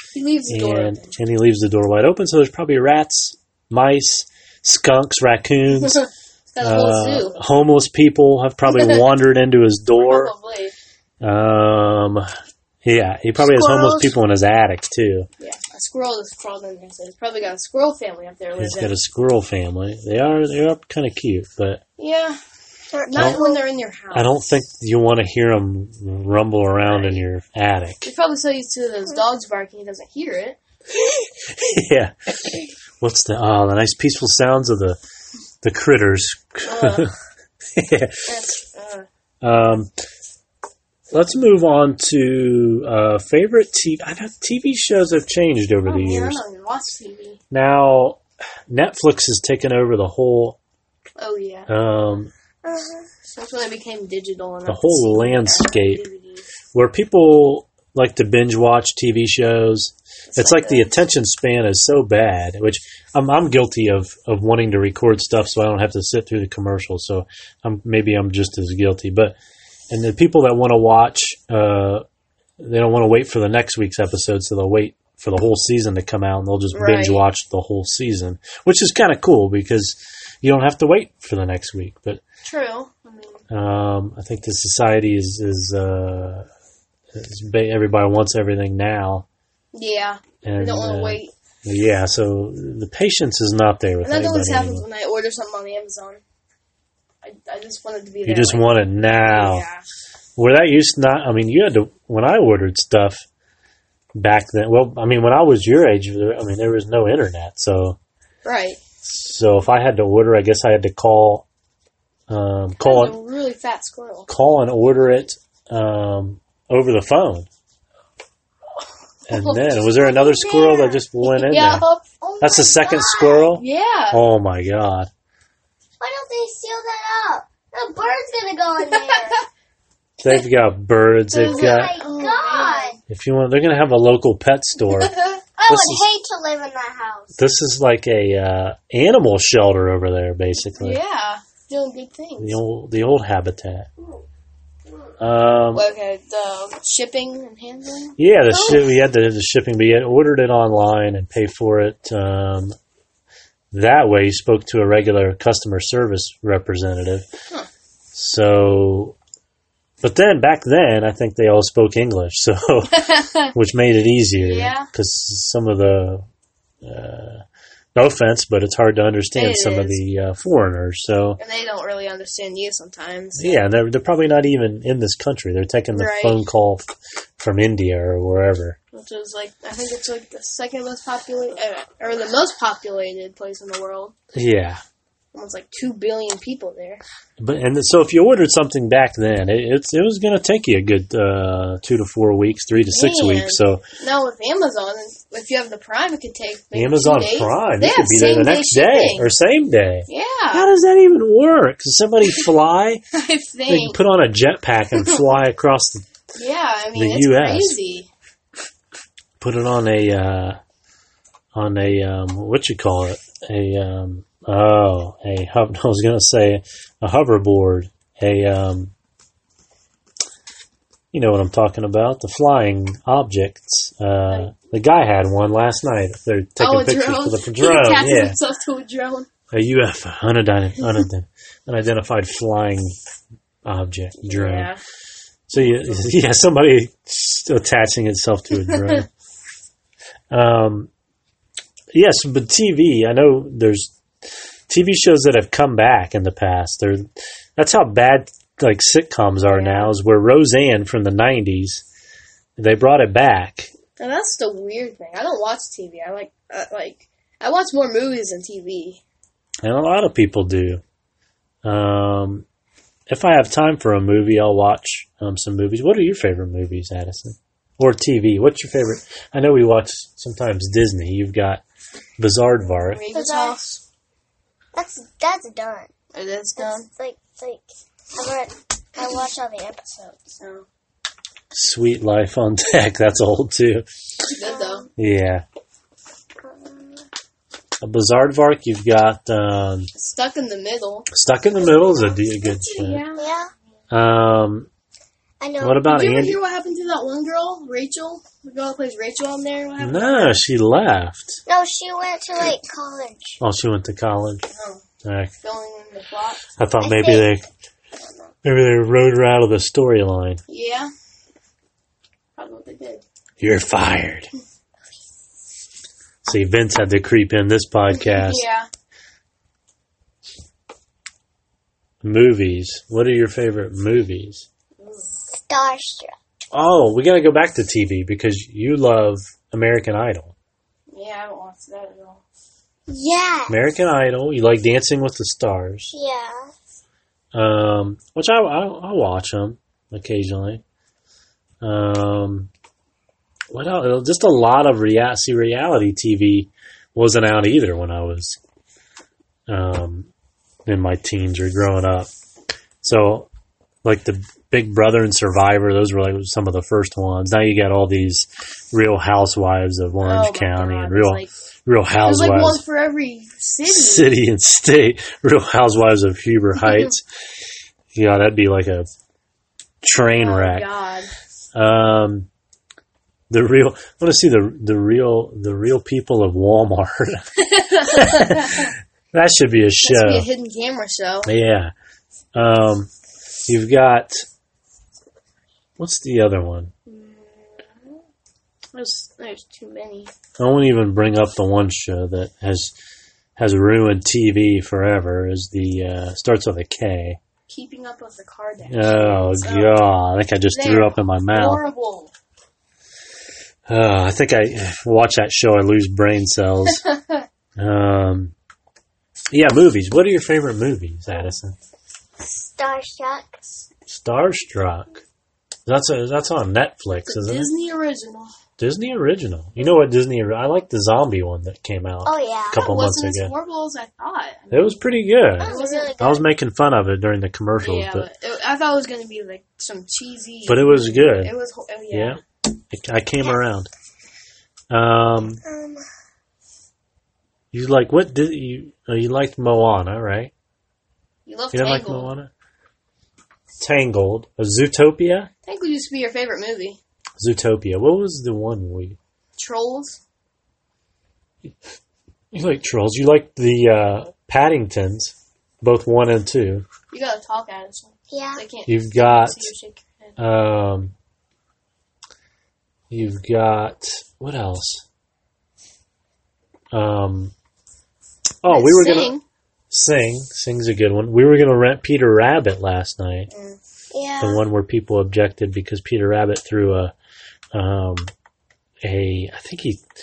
He leaves the door. and and he leaves the door wide open. So there's probably rats, mice, skunks, raccoons, It's got a uh, whole zoo. homeless people have probably wandered into his door. Probably. Um, yeah, he probably has homeless Squirrels. people in his attic too. Yeah. A squirrel just crawled in there. So he's probably got a squirrel family up there He's living. got a squirrel family. They are they are kind of cute, but yeah. They're Not Don't- when they're in your house. I don't think you want to hear them rumble around in your attic. You're probably so used to those dogs barking, he doesn't hear it. yeah, what's the oh the nice peaceful sounds of the the critters. Uh. Yeah. That's, uh, Um, let's move on to uh, favorite TV. I know TV shows have changed over oh, the man, I years. don't even watch TV. Now Netflix has taken over the whole Oh, yeah. um, Uh-huh. That's when it became digital. And the that's- whole landscape DVDs. where people like to binge watch TV shows. It's, like, like the that. attention span is so bad, which I'm, I'm guilty of, of wanting to record stuff so I don't have to sit through the commercials. So I'm, maybe I'm just as guilty. But and the people that want to watch, uh, they don't want to wait for the next week's episode, so they'll wait for the whole season to come out and they'll just binge Right. watch the whole season, which is kind of cool because you don't have to wait for the next week. But True. I mean, um, I think the society is is, uh, is ba- everybody wants everything now. yeah. I And, don't want uh, to wait. Yeah, so the patience is not there with And that always anybody. happens anymore. when I order something on Amazon. I, I just wanted to be there. You just like, want it now. Yeah. Where that used to not, I mean, you had to when I ordered stuff back then. Well, I mean, when I was your age, there- I mean, there was no internet, so Right. so if I had to order, I guess I had to call um, call That's a really fat squirrel. call and order it um, over the phone. And then was there another squirrel that just went in Yeah. Oh, there? That's the second squirrel. Yeah. Oh my god! Why don't they seal that up? The bird's gonna go in there. They've got birds. They've got. Oh my god! If you want, they're gonna have a local pet store. I This would is- hate to live in that house. This is like a uh, animal shelter over there, basically. yeah. Doing good things. The old the old habitat. Um, Okay, uh, the shipping and handling. Yeah, the shi we had the, the shipping, but you had ordered it online and pay for it. Um, that way, you spoke to a regular customer service representative. Huh. So, but then back then, I think they all spoke English, so which made it easier. Yeah. because some of the uh, no offense, but it's hard to understand It some of is. the uh, foreigners. So. And they don't really understand you sometimes. Yeah, they're they're probably not even in this country. They're taking the Right. phone call f- from India or wherever. Which is like, I think it's like the second most populated, or the most populated place in the world. Yeah, Almost like 2 billion people there. But and so if you ordered something back then, it, it's it was going to take you a good uh, two to four weeks, three to six Man. weeks. So Now with Amazon, if you have the Prime, it could take maybe Amazon two days. Prime, They you could have be there the same-day next day shipping. Uh, or same day. How yeah, does that even work? Does somebody fly? I they can think. put on a jetpack and fly across. The, Yeah, I mean the it's US. crazy. put it on a uh, on a um, what you call it? A um, oh a hub. I was going to say a hoverboard. A um, you know what I'm talking about, the flying objects. Uh, the guy had one last night. They're taking oh, a pictures drone. with a He drone. attaches Yeah, himself to a drone. a UFO, unidentified, unidentified, unidentified flying object drone. Yeah, So you, yeah, somebody s- attaching itself to a drone. um, yes, but TV. I know there's TV shows that have come back in the past. They're, that's how bad like sitcoms are now is where Roseanne from the '90s, they brought it back. And that's the weird thing. I don't watch TV. I like uh, like I watch more movies than TV. and a lot of people do. Um, if I have time for a movie, I'll watch um, some movies. What are your favorite movies, Addison, or TV? What's your favorite? I know we watch sometimes Disney. You've got Bizarre Raven's Bizarre. house. That's that's done. It is done. That's like like I read I watched all the episodes. So Sweet Life on Deck. That's old too. it's good though. Yeah, Um, Uh-huh. Bizarre You've got um, Stuck in the middle. Stuck in the Middle is a d- good show. yeah, Um, I know. what about Did you ever Andy? hear what happened to that one girl, Rachel? The girl that plays Rachel on there. What happened? No, she left. No, she went to like college. Oh, she went to college. Oh, Okay. going in the plot. I thought I maybe they maybe they rode her out of the storyline. Yeah. Probably what they did. You're fired. See, Vince had to creep in this podcast. Yeah. Movies. What are your favorite movies? Starstruck. Oh, we got to go back to TV because you love American Idol. Yeah, I haven't watched that at all. Yeah. American Idol. You like Dancing with the Stars, Yeah. um, which I, I I watch them occasionally. Um, what else? Just a lot of reality. See, reality TV wasn't out either when I was um, in my teens or growing up. So, like the Big Brother and Survivor, those were like some of the first ones. Now you got all these Real Housewives of Orange Oh my County God, and it's Real like- Real There's like Housewives one for every city. city and state real housewives of huber heights yeah that'd be like a train Oh, wreck God. um the real i want to see the the real the real people of walmart that should be a This would be a show hidden camera show. yeah um you've got what's the other one There's, there's too many. i won't even bring up the one show that has has ruined tv forever is the uh starts with a k Keeping up with the Kardashians. Oh So, god! I think I just threw There. up in my mouth. Horrible. Oh, I think I if I watch that show. I lose brain cells. um, yeah, movies. What are your favorite movies, Addison? Starstruck. Starstruck. That's a, that's on Netflix, It's a isn't it? Disney original. Disney original. You know what Disney? ori- I like the zombie one that came out. Oh yeah. Couple That wasn't months as ago. horrible as I thought. It was pretty good. That was really I was good. making fun of it during the commercials, Yeah, but but it, I thought it was going to be like some cheesy. but it was good. it was. ho- Oh, yeah. yeah, I, I came around. Um, Um, You like what did you? Oh, you liked Moana, right? You love You didn't like Tangled. Moana. Tangled, Uh, Zootopia, Tangled used to be your favorite movie. Zootopia. What was the one we? Trolls. You like trolls. You like the uh, Paddingtons, both one and two. You gotta talk at us. yeah. They can't You've got, see you shake your head. um, you've got what else? Um, oh, we were gonna Sing. sing. Sing's a good one. We were gonna rent Peter Rabbit last night. the Yeah. one where people objected because Peter Rabbit threw a, um, a I think he,